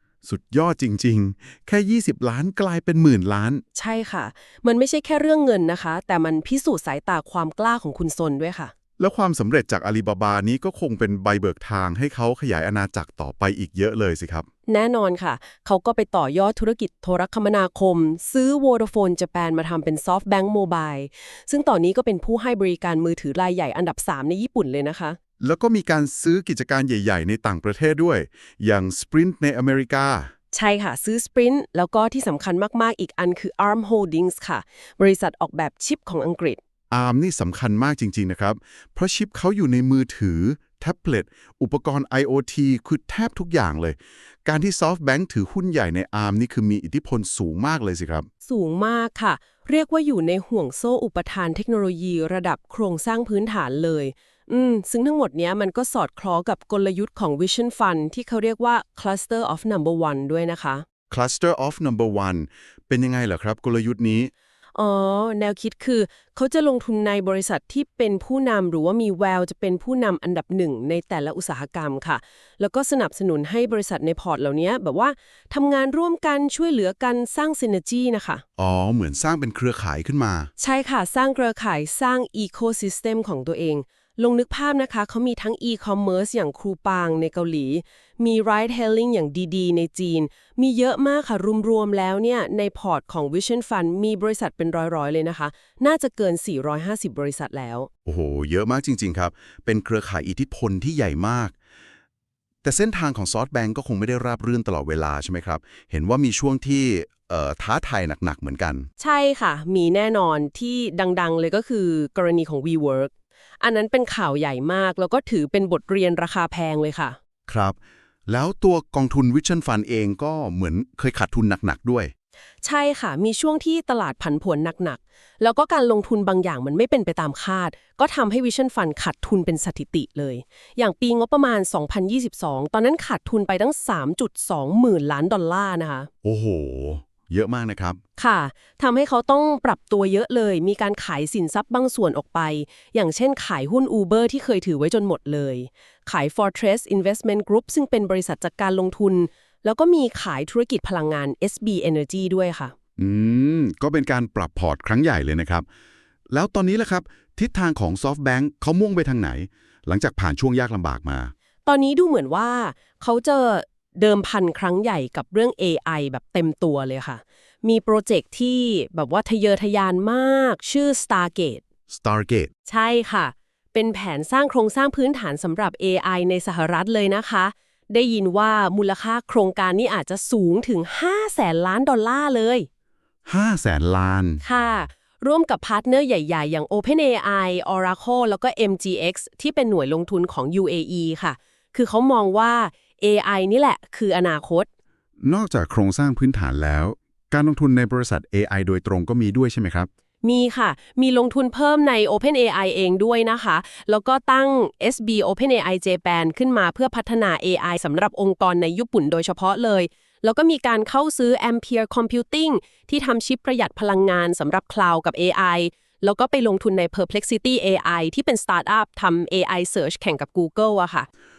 สุดยอดจริงๆ แค่ 20 ล้านกลายเป็นหมื่นล้าน ใช่ค่ะ มันไม่ใช่แค่เรื่องเงินนะคะ แต่มันพิสูจน์สายตาความกล้าของคุณซนด้วยค่ะ แล้วความสำเร็จจากอาลีบาบานี้ก็คงเป็นใบเบิกทางให้เขาขยายอาณาจักรต่อไปอีกเยอะเลยสิครับ แน่นอนค่ะ เขาก็ไปต่อยอดธุรกิจโทรคมนาคม ซื้อ Vodafone Japan มาทำเป็น SoftBank Mobile ซึ่งตอนนี้ก็เป็นผู้ให้บริการมือถือรายใหญ่อันดับ 3 ในญี่ปุ่นเลยนะคะ แล้วก็มีการซื้อกิจการใหญ่ ๆ ในต่างประเทศด้วย อย่าง Sprint ในอเมริกา ใช่ค่ะ ซื้อ Sprint แล้วก็ที่สำคัญมาก ๆ อีกอันคือ ARM Holdings ค่ะ บริษัทออกแบบชิปของอังกฤษ ARM นี่สำคัญมากจริง ๆ นะครับ เพราะชิปเขาอยู่ในมือถือ แท็บเล็ต อุปกรณ์ IoT คือแทบทุกอย่างเลย การที่ SoftBank ถือหุ้นใหญ่ใน ARM นี่คือมีอิทธิพลสูงมากเลยสิครับ สูงมากค่ะ เรียกว่าอยู่ในห่วงโซ่อุปทานเทคโนโลยีระดับโครงสร้างพื้นฐานเลย อืม ซึ่งทั้งหมดเนี้ยมันก็สอดคล้องกับกลยุทธ์ของ Vision Fund ที่เขาเรียกว่า Cluster of Number One ด้วยนะคะ Cluster of Number One เป็นยังไงเหรอครับ กลยุทธ์นี้ อ๋อ แนวคิดคือ เขาจะลงทุนในบริษัทที่เป็นผู้นำหรือว่ามีแววจะเป็นผู้นำอันดับหนึ่งในแต่ละอุตสาหกรรมค่ะ แล้วก็สนับสนุนให้บริษัทในพอร์ตเหล่านี้แบบว่าทำงานร่วมกันช่วยเหลือกันสร้าง synergy นะคะ อ๋อ เหมือนสร้างเป็นเครือข่ายขึ้นมา ใช่ค่ะ สร้างเครือข่ายสร้าง ecosystem ของตัวเอง ลงนึกภาพนะคะ เขามีทั้ง e-commerce อย่างครูปางในเกาหลี มี ride hailing อย่างดีๆ ในจีน มีเยอะมากค่ะ รวมๆ แล้วเนี่ย ในพอร์ตของ Vision Fund มีบริษัทเป็นร้อยๆ เลยนะคะ น่าจะเกิน 450 บริษัทแล้ว โอ้โห เยอะมากจริง ๆ ครับ เป็นเครือข่ายอิทธิพลที่ใหญ่มาก แต่เส้นทางของซอฟต์แบงก์ก็คงไม่ได้ราบรื่นตลอดเวลาใช่ไหมครับ เห็นว่ามีช่วงที่เอ่อท้าทายหนัก ๆ เหมือนกัน ใช่ค่ะ มีแน่นอนที่ดัง ๆ เลยก็คือกรณีของ WeWork อันนั้นเป็นข่าวใหญ่มาก แล้วก็ถือเป็นบทเรียนราคาแพงเลยค่ะ ครับ แล้วตัวกองทุน Vision Fund เองก็เหมือนเคยขาดทุนหนักๆด้วย ใช่ค่ะ มีช่วงที่ตลาดผันผวนหนักๆ แล้วก็การลงทุนบางอย่างมันไม่เป็นไปตามคาด ก็ทำให้ Vision Fund ขาดทุนเป็นสถิติเลย อย่างปีงบประมาณ 2022 ตอนนั้นขาดทุนไปตั้ง 3.2 หมื่นล้านดอลลาร์นะคะ โอ้โห เยอะมากนะครับ ค่ะทำให้เขาต้องปรับตัวเยอะเลย มีการขายสินทรัพย์บางส่วนออกไป อย่างเช่นขายหุ้น Uber ที่เคยถือไว้จนหมดเลย ขาย Fortress Investment Group ซึ่งเป็นบริษัทจัดการลงทุน แล้วก็มีขายธุรกิจพลังงาน SB Energy ด้วยค่ะ อืม ก็เป็นการปรับพอร์ตครั้งใหญ่เลยนะครับ แล้วตอนนี้ล่ะครับ ทิศทางของ SoftBank เขามุ่งไปทางไหน หลังจากผ่านช่วงยากลำบากมา ตอนนี้ดูเหมือนว่าเขาเจอ เดิมพันครั้งใหญ่กับเรื่อง AI แบบเต็มตัวเลยค่ะ มีโปรเจกต์ที่แบบว่าทะเยอทะยานมากชื่อ Stargate Stargate ใช่ค่ะ เป็นแผนสร้างโครงสร้างพื้นฐานสำหรับ AI ในสหรัฐเลยนะคะ ได้ยินว่ามูลค่าโครงการนี้อาจจะสูงถึง 5 แสนล้านดอลลาร์เลย 5 แสนล้าน ค่ะ ร่วมกับพาร์ทเนอร์ใหญ่ ๆ อย่าง OpenAI Oracle แล้วก็ MGX ที่เป็นหน่วยลงทุนของ UAE ค่ะ คือเขามองว่า AI นี่แหละ คืออนาคต นอกจากโครงสร้างพื้นฐานแล้ว การลงทุนในบริษัท AI โดยตรงก็มีด้วยใช่ไหมครับ มีค่ะ มีลงทุนเพิ่มใน OpenAI เองด้วยนะคะ แล้วก็ตั้ง SB OpenAI Japan ขึ้นมาเพื่อพัฒนา AI สำหรับองค์กรในญี่ปุ่นโดยเฉพาะเลย แล้วก็มีการเข้าซื้อ Ampere Computing ที่ทำชิปประหยัดพลังงานสำหรับคลาวกับ AI แล้วก็ไปลงทุนใน Perplexity AI ที่เป็นสตาร์ทอัพทำ AI Search แข่งกับ Google อะค่ะ